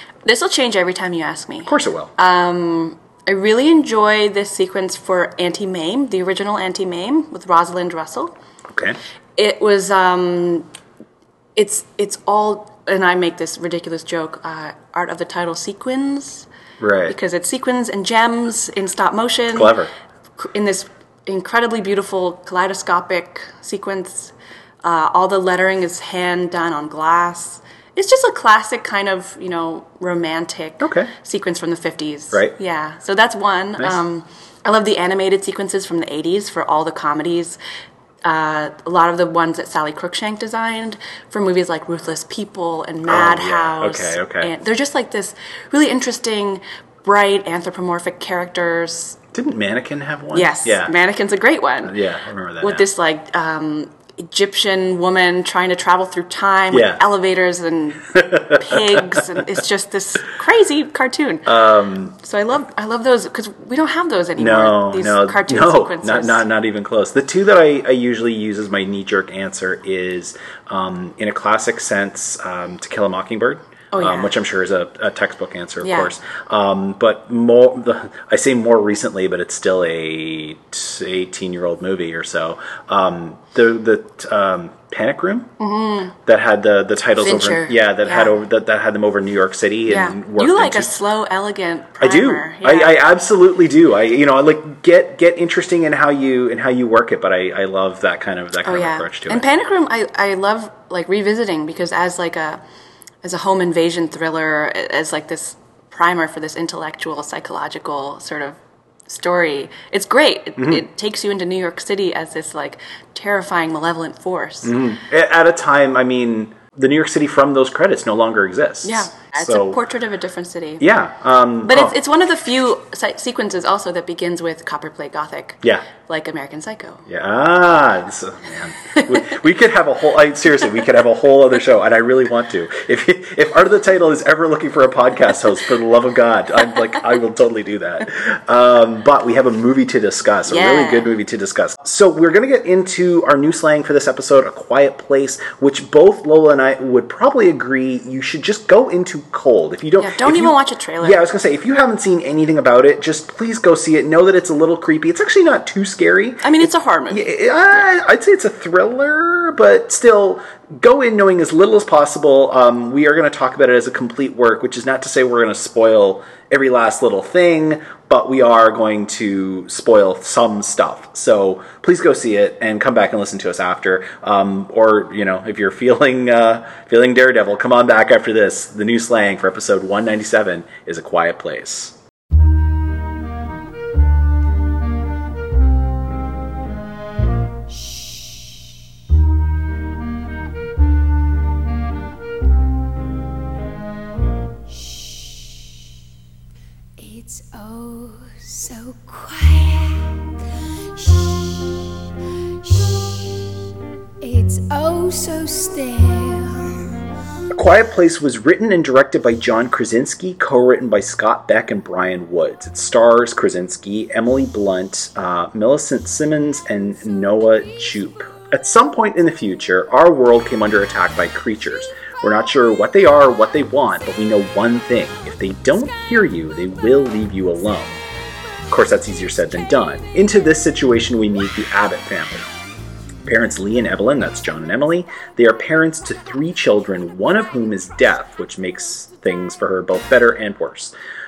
this will change every time you ask me. Of course, it will. I really enjoy this sequence for Auntie Mame, the original Auntie Mame with Rosalind Russell. okay. It was, um, it's it's all, and I make this ridiculous joke, uh, art of the title sequins Right. because it's sequins and gems in stop motion. Clever. in this incredibly beautiful kaleidoscopic sequence. Uh, all the lettering is hand done on glass. It's just a classic kind of you know romantic Okay. sequence from the fifties. Right. Yeah. So that's one. Nice. Um, I love the animated sequences from the eighties for all the comedies. Uh, a lot of the ones that Sally Cruikshank designed for movies like Ruthless People and Madhouse. Oh, Okay, okay. And they're just like this really interesting, bright, anthropomorphic characters Didn't Mannequin have one? Yes, Yeah. Mannequin's a great one. yeah, I remember that. With now. this like um, Egyptian woman trying to travel through time Yeah. with elevators and pigs, and it's just this crazy cartoon. so I love I love those because we don't have those anymore. No, these no, cartoon no, sequences. not not not even close. The two that I, I usually use as my knee jerk answer is, um, in a classic sense, um, To Kill a Mockingbird. Oh, yeah. um, which I'm sure is a, a textbook answer, of Yeah. course. Um, but more, the, I say more recently, but it's still a 18 year old movie or so. Um, the the um, Panic Room that had the the titles over, Mm-hmm. Fincher. yeah, that had over that, that had them over New York City and worked you like into- a slow, elegant. I do. Primer. I, I absolutely do. I you know I like get get interesting in how you in how you work it, but I, I love that kind of that kind Oh of approach to and it. And Panic Room, I, I love like revisiting because as like a as a home invasion thriller, as like this primer for this intellectual, psychological sort of story, it's great. It, Mm-hmm. it takes you into New York City as this like terrifying, malevolent force. Mm-hmm. At a time, I mean, the New York City from those credits no longer exists. Yeah, it's so, a portrait of a different city. Yeah, um, But oh, it's, it's one of the few se- sequences also that begins with copperplate Gothic. Yeah. Like American Psycho. Yeah, ah, uh, man, we, we could have a whole. I, seriously, we could have a whole other show, and I really want to. If if Art of the Title is ever looking for a podcast host, for the love of God, I'm like, I will totally do that. Um, but we have a movie to discuss, a really good movie to discuss. So we're going to get into our new slang for this episode, "A Quiet Place," which both Lola and I would probably agree you should just go into cold. If you don't, Yeah, don't even you- watch a trailer. Yeah, I was gonna say if you haven't seen anything about it, just please go see it. Know that it's a little creepy. It's actually not too scary. I mean, it's a horror movie. I- I'd say it's a thriller, but still, go in knowing as little as possible. Um, we are going to talk about it as a complete work, which is not to say we're going to spoil every last little thing, but we are going to spoil some stuff. So please go see it and come back and listen to us after. Um, or you know, if you're feeling uh, feeling Daredevil, come on back after this. The new slang for episode 197 is a quiet place. So still. A Quiet Place was written and directed by John Krasinski, co-written by Scott Beck and Bryan Woods. It stars Krasinski, Emily Blunt, uh, Millicent Simmons, and Noah Jupe. At some point in the future, our world came under attack by creatures. We're not sure what they are or what they want, but we know one thing. If they don't hear you, they will leave you alone. Of course, that's easier said than done. Into this situation, we meet the Abbott family. Parents Lee and Evelyn, that's John and Emily, they are parents to three children, one of whom is deaf, which makes things for her both better and worse.